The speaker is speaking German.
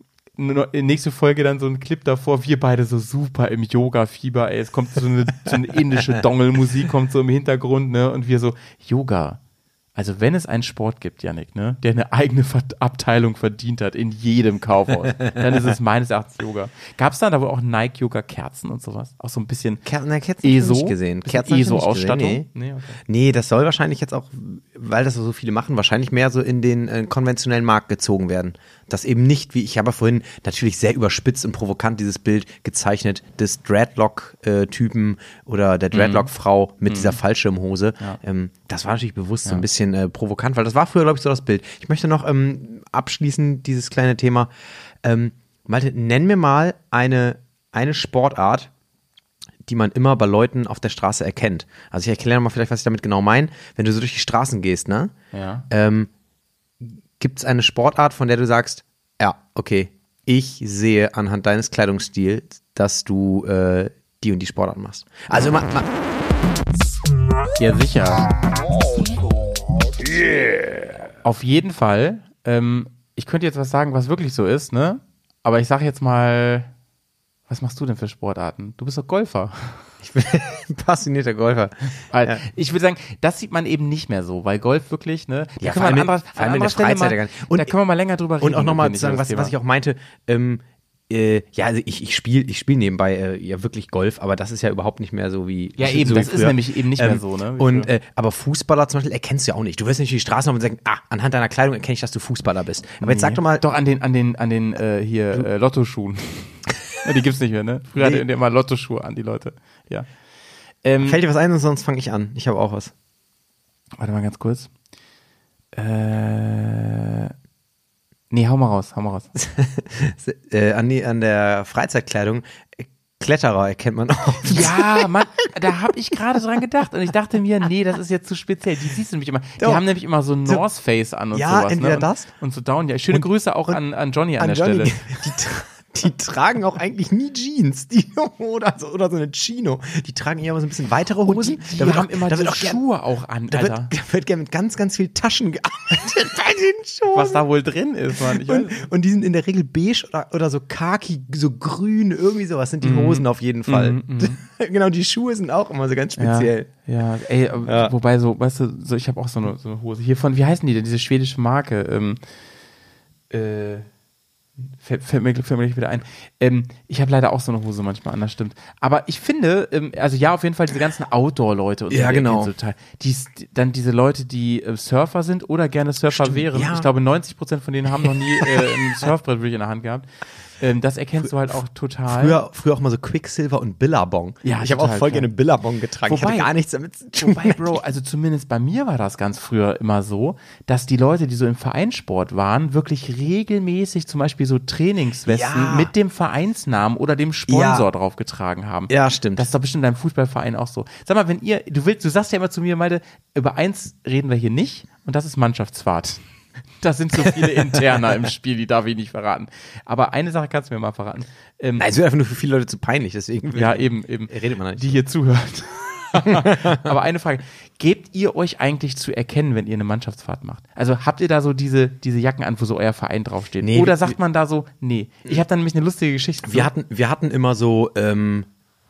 nur- Nächste Folge dann so ein Clip davor, wir beide so super im Yoga-Fieber, ey. Es kommt so eine, so eine indische Dongle-Musik, kommt so im Hintergrund, ne? Und wir so, Yoga. Also wenn es einen Sport gibt, Yannick, ne, der eine eigene Ver Abteilung verdient hat in jedem Kaufhaus, dann ist es meines Erachtens Yoga. Gab es dann aber auch Nike-Yoga-Kerzen und sowas? Auch so ein bisschen Kerzen, na, Kerzen hab ESO? ich nicht gesehen. Bisschen Kerzen hab ich noch nicht ESO-Ausstattung? gesehen, Nee. Nee, Nee, okay. das soll wahrscheinlich jetzt auch, weil das so viele machen, wahrscheinlich mehr so in den äh, konventionellen Markt gezogen werden. Das eben nicht, wie ich habe ja vorhin natürlich sehr überspitzt und provokant dieses Bild gezeichnet des Dreadlock-Typen oder Mhm. der Dreadlock-Frau mit dieser Fallschirmhose. Ähm, das war natürlich bewusst so ein bisschen äh, provokant, weil das war früher, glaube ich, so das Bild. Ich möchte noch ähm, abschließend dieses kleine Thema. Ähm, Malte, nenn mir mal eine, eine Sportart, die man immer bei Leuten auf der Straße erkennt. Also ich erkläre mal vielleicht, was ich damit genau meine. Wenn du so durch die Straßen gehst, ne? Ja. Ähm, Gibt es eine Sportart, von der du sagst, ja, okay, ich sehe anhand deines Kleidungsstils, dass du äh, die und die Sportart machst. Also ma, ma, Ja, sicher. Auf jeden Fall. Ähm, ich könnte jetzt was sagen, was wirklich so ist, ne? Aber ich sage jetzt mal, was machst du denn für Sportarten? Du bist doch Golfer. ich bin ein passionierter Golfer. Weil Ich würde sagen, das sieht man eben nicht mehr so, weil Golf wirklich, ne? Da Ja, können vor wir allem an anderer- in- vor allem an in anderer der Stelle Freizeit ja mal, gar nicht. Und- da können wir mal länger drüber reden. Und auch nochmal finde zu sagen, über das was, was ich Thema. auch meinte, ähm, äh, ja, also ich, ich spiele ich spiel nebenbei äh, ja wirklich Golf, aber das ist ja überhaupt nicht mehr so wie. Ja, so eben, wie das ist früher. nämlich eben nicht mehr so, ne, wie Und, früher. äh, aber Fußballer zum Beispiel erkennst du ja auch nicht. Du wirst nicht die Straße und sagen, ah, anhand deiner Kleidung erkenne ich, dass du Fußballer bist. Aber jetzt sag doch mal, Doch an den, an den, an den äh, hier äh, Lottoschuhen. Ja, die gibt's nicht mehr, ne? Früher hatten die immer Lottoschuhe an, die Leute. Ja. Ähm, fällt dir was ein, sonst fange ich an. Ich habe auch was. Warte mal ganz kurz. Äh, nee, hau mal raus, hau mal raus. Äh, an, die, an der Freizeitkleidung, äh, Kletterer erkennt man auch. Ja, Mann, da habe ich gerade dran gedacht und ich dachte mir, nee, das ist jetzt zu speziell. Die siehst du nämlich immer. Die Doch. haben nämlich immer so ein North Face an und Ja, sowas. entweder ne? und, das- Und so down, ja. Schöne Grüße auch an, an Johnny an, der Stelle. Die, tra- die tragen auch eigentlich nie Jeans die, oder, so, oder so eine Chino. Die tragen eher mal so ein bisschen weitere Hosen. Die Da wird haben auch- immer da so wird auch gern- Schuhe auch an, Da wird, Alter. da wird gerne mit ganz, ganz viel Taschen gearbeitet bei den Schuhen. Was da wohl drin ist, Mann. Ich weiß und, und die sind in der Regel beige oder, oder so khaki, so grün, irgendwie sowas sind die Mhm. Hosen auf jeden Fall. genau, die Schuhe sind auch immer so ganz speziell. Ja, ja ey, aber wobei so, weißt du, so, ich habe auch so eine, so eine Hose. Hier von, wie heißen die denn, diese schwedische Marke? Ähm, äh, fällt, fällt, mir, fällt mir gleich wieder ein. Ähm, ich habe leider auch so eine Hose manchmal an, das stimmt. Aber ich finde, ähm, also ja, auf jeden Fall diese ganzen Outdoor-Leute und so, Ja, die genau. erkennst du total. Die, s- die- dann diese Leute, die äh, Surfer sind oder gerne Surfer wären. ja. Ich glaube, 90 Prozent von denen haben noch nie äh, ein Surfbrett wirklich in der Hand gehabt. Ähm, das erkennst du halt auch total. Früher, früher auch mal so Quicksilver und Billabong. Ja, ich habe auch total, voll klar. gerne Billabong getragen. ich Wobei- hatte gar nichts damit zu tun. Wobei, Bro, also zumindest bei mir war das ganz früher immer so, dass die Leute, die so im Vereinssport waren, wirklich regelmäßig zum Beispiel so Trainingswesten Ja. mit dem Vereinsnamen oder dem Sponsor Ja. draufgetragen haben. Ja, stimmt. Das ist doch bestimmt in deinem Fußballverein auch so. Sag mal, wenn ihr, du willst, du sagst ja immer zu mir, Malte, über eins reden wir hier nicht und das ist Mannschaftsfahrt. Das sind so viele Interner im Spiel, die darf ich nicht verraten. Aber eine Sache kannst du mir mal verraten. Ähm, Nein, es wird einfach nur für viele Leute zu peinlich, deswegen. ja, eben, eben. Redet man da nicht Die hier zuhört. Aber eine Frage. Gebt ihr euch eigentlich zu erkennen, wenn ihr eine Mannschaftsfahrt macht? Also habt ihr da so diese, diese Jacken an, wo so euer Verein draufsteht? Nee, Oder wir- sagt man da so, nee. Ich habe da nämlich eine lustige Geschichte. Wir zu. hatten, wir hatten immer so, ähm,